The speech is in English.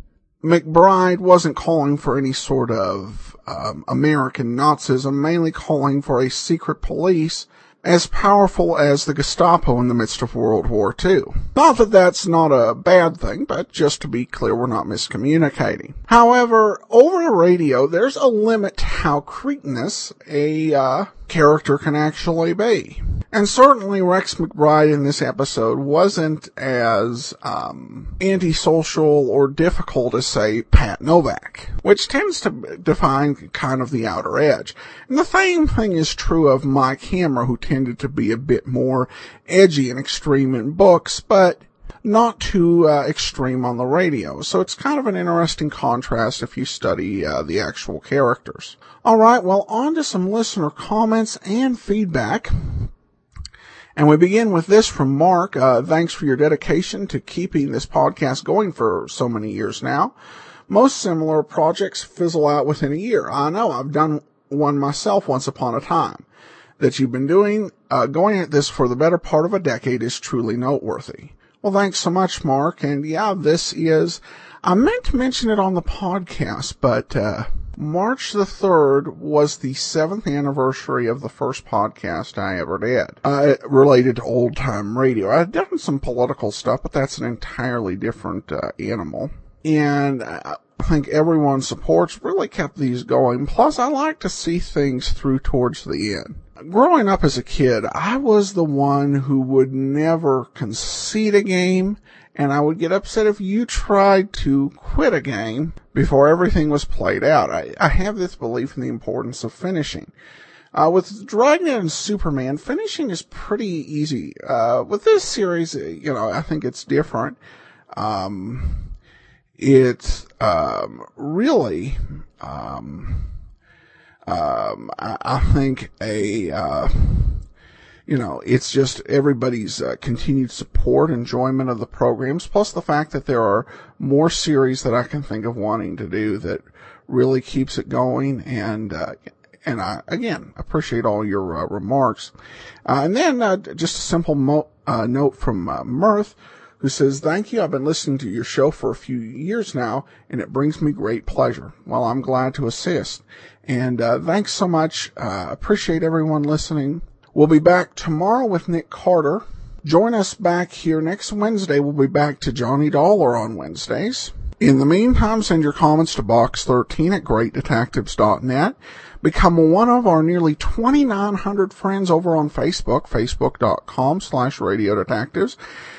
McBride wasn't calling for any sort of um, American Nazism, mainly calling for a secret police as powerful as the Gestapo in the midst of World War II. Not that that's not a bad thing, but just to be clear, we're not miscommunicating. However, over the radio, there's a limit to how cretinous a uh, character can actually be. And certainly Rex McBride in this episode wasn't as um, antisocial or difficult as, say, Pat Novak, which tends to define kind of the outer edge. And the same thing is true of Mike Hammer, who tended to be a bit more edgy and extreme in books, but not too uh, extreme on the radio. So it's kind of an interesting contrast if you study uh, the actual characters. All right, well, on to some listener comments and feedback. And we begin with this from Mark. Uh, thanks for your dedication to keeping this podcast going for so many years now. Most similar projects fizzle out within a year. I know I've done one myself once upon a time. That you've been doing, uh, going at this for the better part of a decade is truly noteworthy. Well, thanks so much, Mark. And yeah, this is, I meant to mention it on the podcast, but, uh, March the 3rd was the seventh anniversary of the first podcast I ever did, uh, related to old time radio. I'd done some political stuff, but that's an entirely different uh, animal. And I think everyone's support's really kept these going. Plus, I like to see things through towards the end. Growing up as a kid, I was the one who would never concede a game and I would get upset if you tried to quit a game before everything was played out. I, I have this belief in the importance of finishing. Uh, with Dragnet and Superman, finishing is pretty easy. Uh, with this series, you know, I think it's different. Um, it's, um, really, um, I, I, think a, uh, you know, it's just everybody's uh, continued support, enjoyment of the programs, plus the fact that there are more series that I can think of wanting to do that really keeps it going. And, uh, and I, again, appreciate all your uh, remarks. Uh, and then uh, just a simple mo- uh, note from uh, Mirth, who says, Thank you. I've been listening to your show for a few years now, and it brings me great pleasure. Well, I'm glad to assist. And uh, thanks so much. Uh, appreciate everyone listening. We'll be back tomorrow with Nick Carter. Join us back here next Wednesday. We'll be back to Johnny Dollar on Wednesdays. In the meantime, send your comments to box13 at greatdetectives.net. Become one of our nearly 2,900 friends over on Facebook, facebook.com slash radio detectives.